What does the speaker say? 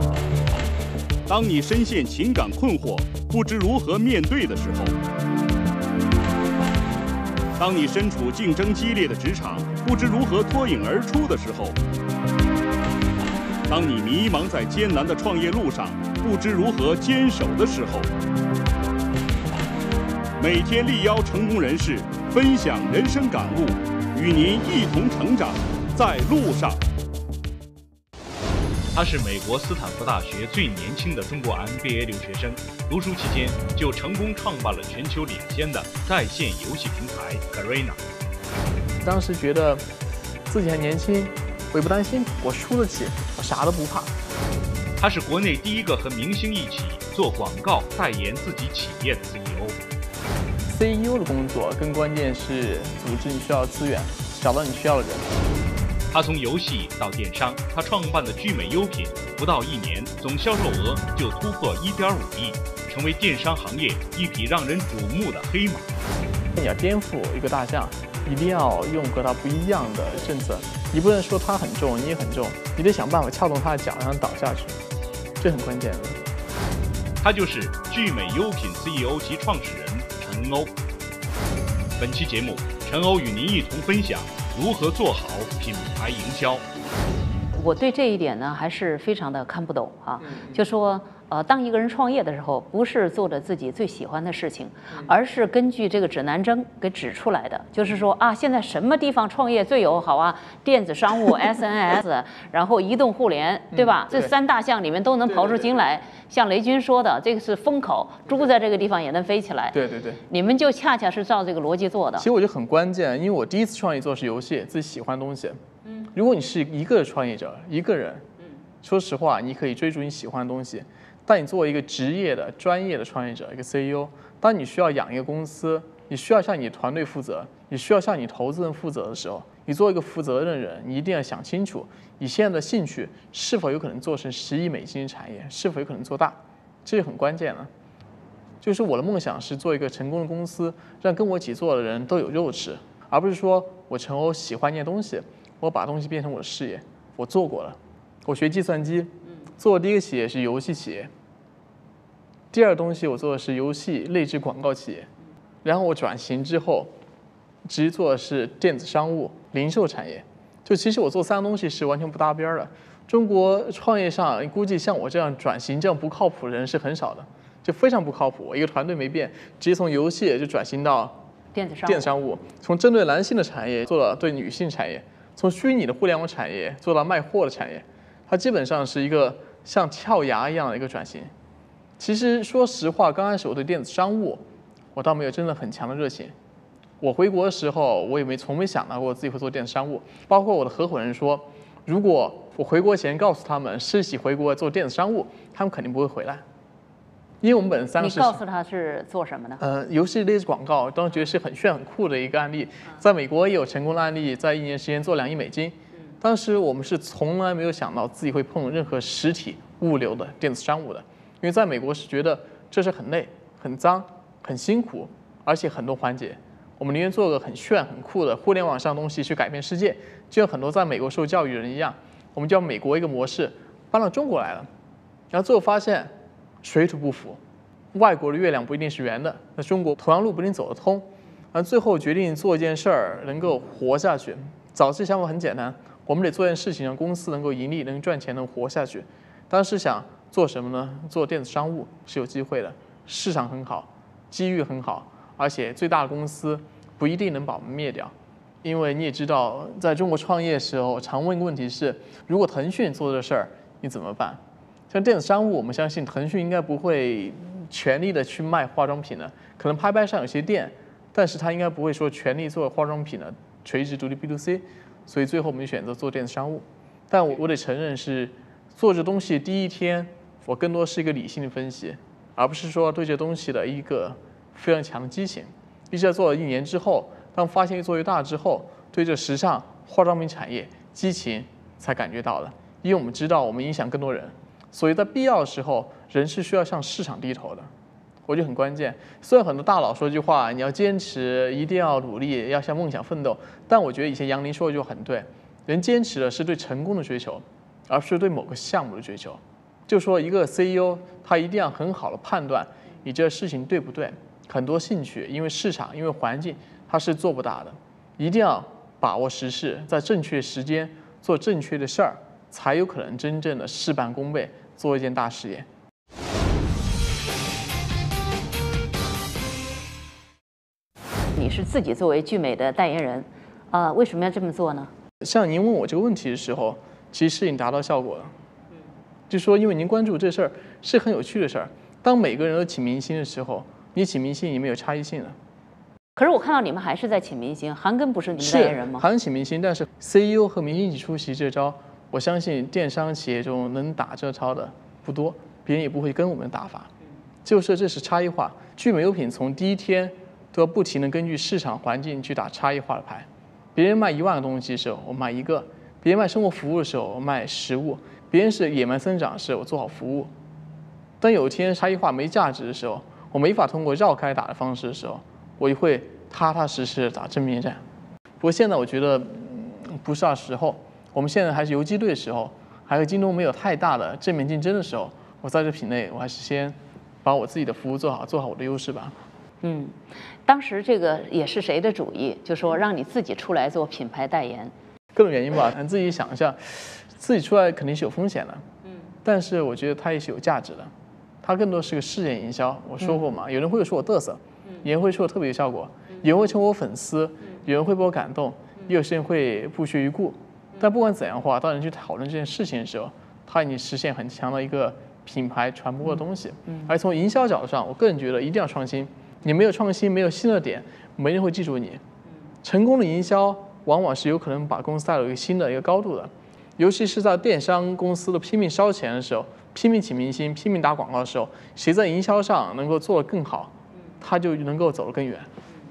当你深陷情感困惑，不知如何面对的时候；当你身处竞争激烈的职场，不知如何脱颖而出的时候；当你迷茫在艰难的创业路上，不知如何坚守的时候。每天力邀成功人士分享人生感悟，与您一同成长，在路上。他是美国斯坦福大学最年轻的中国 MBA 留学生，读书期间就成功创办了全球领先的在线游戏平台 Garena。当时觉得自己还年轻，我也不担心，我输得起，我啥都不怕。他是国内第一个和明星一起做广告代言自己企业的 CEO。CEO 的工作更关键是组织你需要资源，找到你需要的人。他从游戏到电商，他创办的聚美优品不到一年，总销售额就突破一点五亿，成为电商行业一匹让人瞩目的黑马。你要颠覆一个大象，一定要用和它不一样的政策。你不能说它很重，你也很重，你得想办法撬动它的脚，让它倒下去，这很关键的。他就是聚美优品 CEO 及创始人。陈欧，本期节目，陈欧与您一同分享如何做好品牌营销。我对这一点呢，还是非常的看不懂啊，就说。呃，当一个人创业的时候，不是做着自己最喜欢的事情，而是根据这个指南针给指出来的。就是说啊，现在什么地方创业最友好啊？电子商务、SNS，然后移动互联，对吧？这三大项里面都能刨出金来。像雷军说的，这个是风口，猪在这个地方也能飞起来。对对对，你们就恰恰是照这个逻辑做的。其实我觉得很关键，因为我第一次创业做是游戏，自己喜欢的东西。嗯。如果你是一个创业者，一个人，嗯，说实话，你可以追逐你喜欢的东西。当你作为一个职业的、专业的创业者，一个 CEO，当你需要养一个公司，你需要向你团队负责，你需要向你投资人负责的时候，你做一个负责任的人，你一定要想清楚，你现在的兴趣是否有可能做成十亿美金的产业，是否有可能做大，这是很关键的。就是我的梦想是做一个成功的公司，让跟我一起做的人都有肉吃，而不是说我陈欧喜欢一件东西，我把东西变成我的事业。我做过了，我学计算机，做的第一个企业是游戏企业。第二东西我做的是游戏内置广告企业，然后我转型之后，直接做的是电子商务零售产业。就其实我做三个东西是完全不搭边的。中国创业上估计像我这样转型这样不靠谱的人是很少的，就非常不靠谱。一个团队没变，直接从游戏就转型到电子商电子商务，从针对男性的产业做到对女性产业，从虚拟的互联网产业做到卖货的产业，它基本上是一个像跳崖一样的一个转型。其实说实话，刚开始我对电子商务，我倒没有真的很强的热情。我回国的时候，我也没从没想到过自己会做电子商务。包括我的合伙人说，如果我回国前告诉他们是喜回国做电子商务，他们肯定不会回来。因为我们本三个是。你告诉他是做什么的？呃，游戏类似广告，当时觉得是很炫很酷的一个案例，在美国也有成功的案例，在一年时间做两亿美金。当时我们是从来没有想到自己会碰任何实体物流的电子商务的。因为在美国是觉得这是很累、很脏、很辛苦，而且很多环节，我们宁愿做个很炫、很酷的互联网上东西去改变世界，就像很多在美国受教育的人一样，我们叫美国一个模式搬到中国来了，然后最后发现水土不服，外国的月亮不一定是圆的，那中国同样路不一定走得通，然后最后决定做一件事儿能够活下去。早期想法很简单，我们得做件事情让公司能够盈利、能赚钱、能活下去。当时想。做什么呢？做电子商务是有机会的，市场很好，机遇很好，而且最大的公司不一定能把我们灭掉，因为你也知道，在中国创业的时候，常问一个问题是：如果腾讯做这事儿，你怎么办？像电子商务，我们相信腾讯应该不会全力的去卖化妆品的，可能拍拍上有些店，但是他应该不会说全力做化妆品的垂直独立 B to C，所以最后我们选择做电子商务，但我我得承认是做这东西第一天。我更多是一个理性的分析，而不是说对这东西的一个非常强的激情。一直在做了一年之后，当发现越做越大之后，对这时尚化妆品产业激情才感觉到了。因为我们知道我们影响更多人，所以在必要的时候，人是需要向市场低头的。我觉得很关键。虽然很多大佬说一句话，你要坚持，一定要努力，要向梦想奋斗，但我觉得以前杨林说的就很对，人坚持的是对成功的追求，而不是对某个项目的追求。就说一个 CEO，他一定要很好的判断你这事情对不对，很多兴趣因为市场因为环境他是做不大的，一定要把握时势，在正确时间做正确的事儿，才有可能真正的事半功倍，做一件大事业。你是自己作为聚美的代言人，呃，为什么要这么做呢？像您问我这个问题的时候，其实已经达到效果了。就说因为您关注这事儿是很有趣的事儿。当每个人都请明星的时候，你请明星也没有差异性的。可是我看到你们还是在请明星，韩庚不是你们代言人吗？韩庚请明星，但是 CEO 和明星一起出席这招，我相信电商企业中能打这招的不多，别人也不会跟我们打法。就是这是差异化。聚美优品从第一天都要不停的根据市场环境去打差异化的牌。别人卖一万个东西的时候，我卖一个；别人卖生活服务的时候，我卖食物；别人是野蛮生长时，我做好服务。当有一天差异化没价值的时候，我没法通过绕开打的方式的时候，我就会踏踏实实打正面战。不过现在我觉得不是时候，我们现在还是游击队的时候，还有京东没有太大的正面竞争的时候，我在这品类我还是先把我自己的服务做好，做好我的优势吧。嗯，当时这个也是谁的主意？就说让你自己出来做品牌代言，各种原因吧。咱自己想一下，自己出来肯定是有风险的。嗯，但是我觉得它也是有价值的。它更多是个事件营销。我说过嘛，有人会说我嘚瑟，有人会说我特别有效果，有人会成为我粉丝，有人会被我感动，也有些人会不屑一顾。但不管怎样的话，当人去讨论这件事情的时候，它已经实现很强的一个品牌传播的东西。嗯，而从营销角度上，我个人觉得一定要创新。你没有创新，没有新的点，没人会记住你。成功的营销往往是有可能把公司带到一个新的一个高度的，尤其是在电商公司的拼命烧钱的时候，拼命请明星，拼命打广告的时候，谁在营销上能够做得更好，他就能够走得更远。